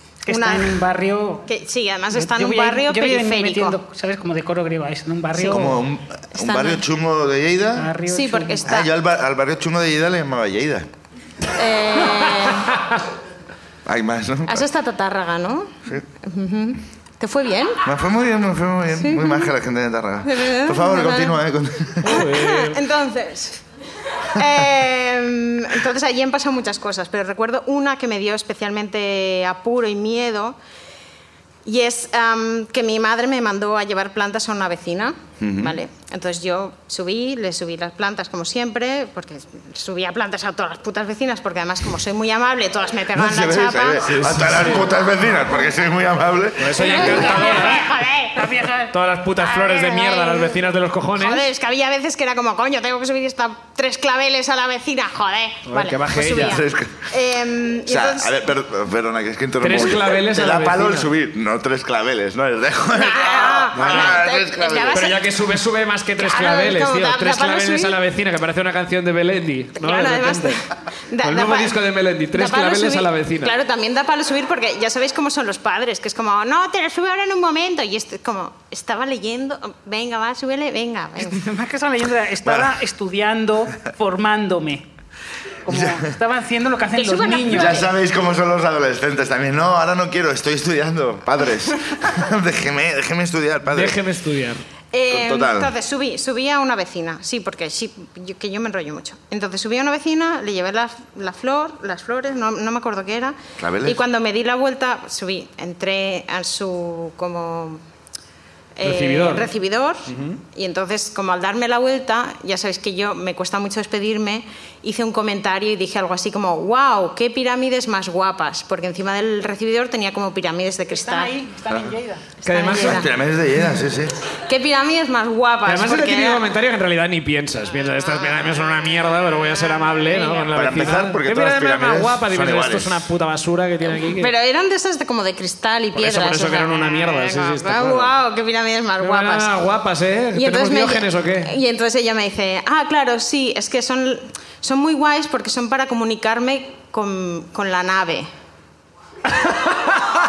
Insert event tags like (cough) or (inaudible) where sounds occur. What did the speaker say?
Está en un barrio... que- sí, además está en Yo un voy a ir- barrio yo voy a ir periférico. metiendo, ¿Sabes? Como de coro griego, es en un barrio... como un, un Están- barrio chungo de Lleida. barrio Sí, chulo. porque está... Ah, yo al, ba- al barrio chungo de Lleida le llamaba Lleida. eh, (laughs) Hay más, ¿no? has estado a Tatárraga, ¿no? Sí. ¿Te fue bien? Me fue muy bien, me fue muy bien. Muy maja la gente de Tarraga. ¿De verdad? Por favor, Vale. continúa. eh, (laughs) con- entonces. em, entonces allí han pasado muchas cosas, pero recuerdo una que me dio especialmente apuro y miedo, y es am, que mi madre me mandó a llevar plantas a una vecina, ¿vale? Entonces yo subí, le subí las plantas como siempre, porque subía plantas a todas las putas vecinas, porque además como soy muy amable, todas me pegaban Se la ve, se chapa. ve. Hasta las putas vecinas, porque soy muy amable. Soy (laughs) encantadora. Todas las putas flores de mierda, las vecinas de los cojones. Joder, es que había veces que era como, coño, tengo que subir estas tres claveles a la vecina, joder. pues Joder, que baje ella. subía. Tres- Em, O y sea, entonces- a ver, per- perdona, que es que interrumpo. Tres mucho. claveles Te a da la palo el vecina. subir. No, tres claveles, no, es de (laughs) joder. Ah, Ah, no, tres es que claveles. vas Pero ya que sube, sube más que tres Claro, claveles, como tío. da- Tres da para claveles a subir. la vecina, que parece una canción de Melendi. ¿no? Claro, De además. repente. Con el da- da nuevo pa- disco de Melendi, tres da palo claveles a subir. la vecina. Claro, también da palo subir porque ya sabéis cómo son los padres, que es como, no, te lo sube ahora en un momento. Y es como, estaba leyendo, venga, va, súbele, venga, venga. (laughs) Más que esa leyenda, estaba Vale. estudiando, formándome. Como estaba haciendo lo que hacen Que los suban las niños. Ya sabéis cómo son los adolescentes también. No, ahora no quiero, estoy estudiando. Padres, (laughs) (laughs) déjeme, déjeme estudiar, padres. Déjeme estudiar. Eh, Total. Entonces subí, subí a una vecina, sí, porque sí, yo- que yo me enrollo mucho. Entonces subí a una vecina, le llevé la, la flor, las flores, no, no me acuerdo qué era. ¿Claveles? Y cuando me di la vuelta, subí, entré a su como eh, Recibidor. recibidor, y entonces como al darme la vuelta, ya sabéis que yo me cuesta mucho despedirme, hice un comentario y dije algo así como, wow, qué pirámides más guapas, porque encima del recibidor tenía como pirámides de Están cristal. ahí, están en Lleida. Que además, este Está Las pirámides de Lleida, sí, sí. ¿Qué pirámides más guapas? además es el Pues Porque típico era- comentario que en realidad ni piensas. Piensas, estas pirámides son una mierda, pero voy a ser amable, ¿no? Con la Para vecina. empezar, porque ¿Qué todas las pirámide más pirámides guapa? son Dices, esto iguales. es una puta basura que tiene aquí. que- Pero eran de esas de, como de cristal y Por eso, piedras. por eso o que sea, eran una mierda, sí, sí, está ah, claro. guau, qué pirámides más Pero guapas. nada, guapas, ¿eh? Y ¿Tenemos entonces me- diógenes o qué? Y entonces ella me dice, ah, claro, sí, es que son, son muy guays porque son para comunicarme con, con (laughs) la nave.